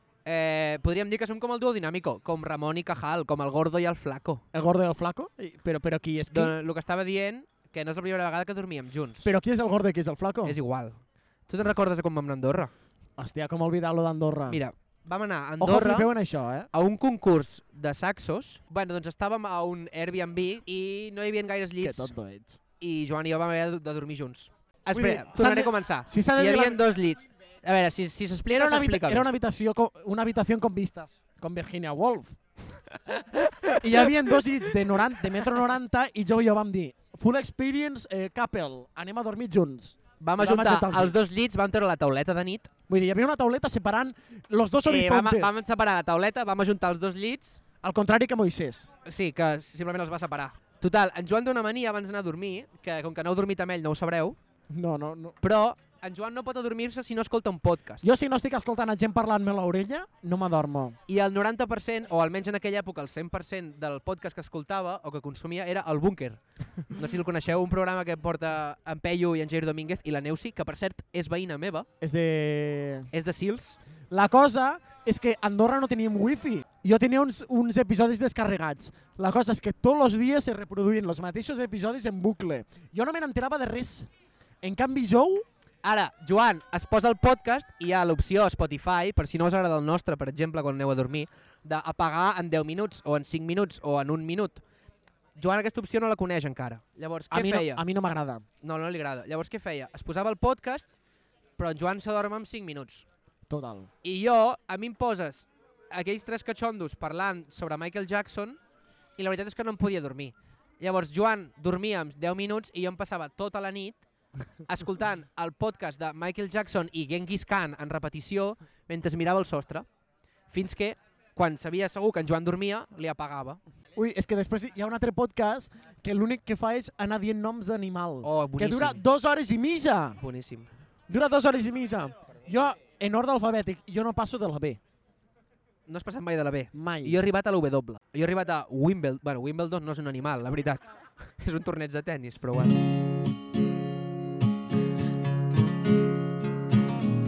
eh? Podríem dir que som com el duo dinàmico, com Ramon i Cajal, com el Gordo i el Flaco. El gordo i el flaco. I, però, però qui és qui? Doncs el que estava dient, que no és la primera vegada que dormíem junts. Però qui és el gordo i qui és el flaco? És igual. Tu te'n recordes de com vam anar a Andorra? Hòstia, com oblidar-lo d'Andorra. Mira, vam anar a Ah. Ojo, Andorra flipeu en això, eh? a un concurs de saxos. Bueno, doncs estàvem a un Airbnb i no hi havia gaires Que llits. tot no ets. i Joan i jo vam haver de- de dormir junts. Vull Espera, dir, tornaré a tornem- començar. si s'ha de Hi dir la- havia dos llits. A veure, si, si s'explica Era no una, habita- s'explica era bé. una habitació, con, una habitación con vistas, con Virginia Woolf. I hi havia dos llits de, 90, de metro 90 i jo i jo vam dir full experience eh, couple, anem a dormir junts. Vam vam ajuntar ajuntar els els dos llits, vam treure la tauleta de nit. Vull dir, hi havia una tauleta separant los dos Eh, vam, horizontes, vam separar la tauleta, vam ajuntar els dos llits. al contrari que Moisés. Sí, que simplement els va separar. Total, en Joan té una mania abans d'anar a dormir, que com que no heu dormit amb ell no ho sabreu, No, no, no. però en Joan no pot adormir-se si no escolta un podcast. Jo si no estic escoltant a gent parlant-me a l'orella, no m'adormo. I el 90%, o almenys en aquella època el 100% del podcast que escoltava o que consumia era El Búnquer. No sé si el coneixeu, un programa que porta en Peyu i en Jair Domínguez i la Neusi, que per cert és veïna meva, És de... és de Sils. La cosa és que a Andorra no teníem wifi. Jo tenia uns, uns episodis descarregats. La cosa és que tots els dies se reproduïen els mateixos episodis en bucle. Jo no me n'enterava de res. En canvi, jo, Ara, Joan, es posa el podcast i hi ha l'opció a Spotify, per si no us agrada el nostre, per exemple, quan aneu a dormir, d'apagar en 10 minuts, o en 5 minuts, o en un minut. Joan aquesta opció no la coneix encara. Llavors, a què mi, no, feia? a mi no m'agrada. No, no li agrada. Llavors què feia? Es posava el podcast, però en Joan s'adorm en 5 minuts. Total. I jo, a mi em poses aquells tres catxondos parlant sobre Michael Jackson i la veritat és que no em podia dormir. Llavors, Joan dormia amb 10 minuts i jo em passava tota la nit escoltant el podcast de Michael Jackson i Genghis Khan en repetició mentre es mirava el sostre. Fins que, quan sabia segur que en Joan dormia, li apagava. Ui, és que després hi ha un altre podcast que l'únic que fa és anar dient noms d'animal. Oh, que boníssim. dura dues hores i mitja. Boníssim. Dura dues hores i mitja. Jo, en ordre alfabètic, jo no passo de la B. No has passat mai de la B. Mai. Jo he arribat a la W. Jo he arribat a Wimbledon. Bueno, Wimbledon no és un animal, la veritat. és un torneig de tennis, però bueno.